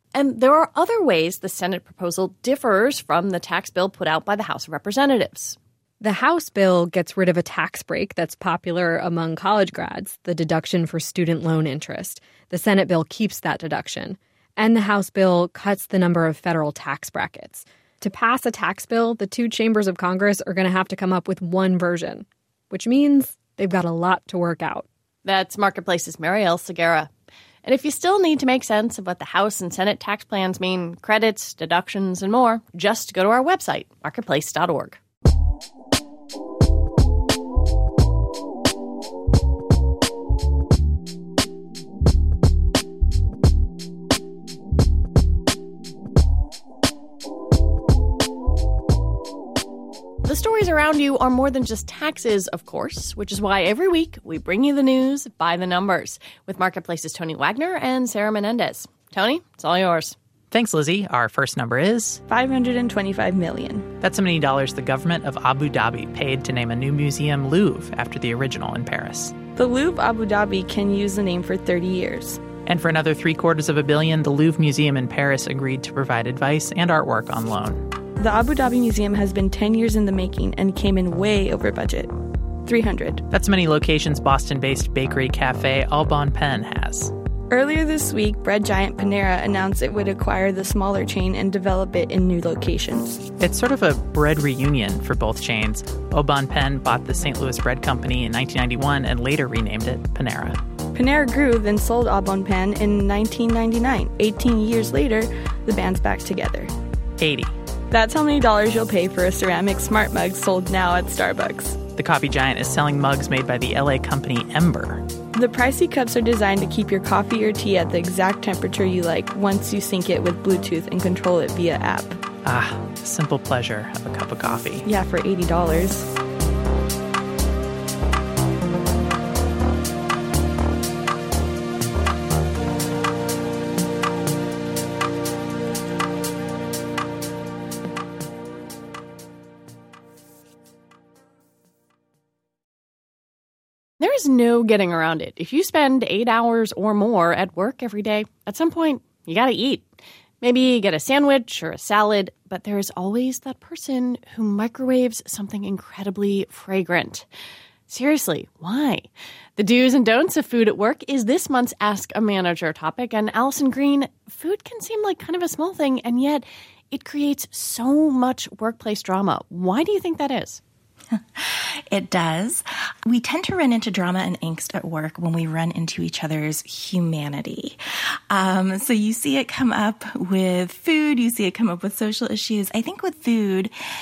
And there are other ways the Senate proposal differs from the tax bill put out by the House of Representatives. The House bill gets rid of a tax break that's popular among college grads, the deduction for student loan interest. The Senate bill keeps that deduction. And the House bill cuts the number of federal tax brackets. To pass a tax bill, the two chambers of Congress are going to have to come up with one version, which means they've got a lot to work out. That's Marketplace's Marielle Segarra. And if you still need to make sense of what the House and Senate tax plans mean, credits, deductions, and more, just go to our website, marketplace.org. The stories around you are more than just taxes, of course, which is why every week we bring you the news by the numbers with Marketplace's Tony Wagner and Sarah Menendez. Tony, it's all yours. Thanks, Lizzie. Our first number is 525 million. That's how many dollars the government of Abu Dhabi paid to name a new museum Louvre after the original in Paris. The Louvre Abu Dhabi can use the name for 30 years. And for another three quarters of a billion, the Louvre Museum in Paris agreed to provide advice and artwork on loan. The Abu Dhabi Museum has been 10 years in the making and came in way over budget 300. That's many locations Boston based bakery cafe Au Bon Pain has. Earlier this week, bread giant Panera announced it would acquire the smaller chain and develop it in new locations. It's sort of a bread reunion for both chains. Bon Pain bought the St. Louis Bread Company in 1991 and later renamed it Panera. Panera grew, then sold Au Bon Pain in 1999. 18 years later, the band's back together. 80. That's how many dollars you'll pay for a ceramic smart mug sold now at Starbucks. The coffee giant is selling mugs made by the LA company Ember. The pricey cups are designed to keep your coffee or tea at the exact temperature you like once you sync it with Bluetooth and control it via app. Ah, simple pleasure of a cup of coffee. Yeah, for $80. There is no getting around it. If you spend eight hours or more at work every day, at some point, you gotta eat. Maybe get a sandwich or a salad, but there is always that person who microwaves something incredibly fragrant. Seriously, why? The do's and don'ts of food at work is this month's Ask a Manager topic, and Alison Green, food can seem like kind of a small thing, and yet it creates so much workplace drama. Why do you think that is? it does. We tend to run into drama and angst at work when we run into each other's humanity. Um, so you see it come up with food, you see it come up with social issues. I think with food,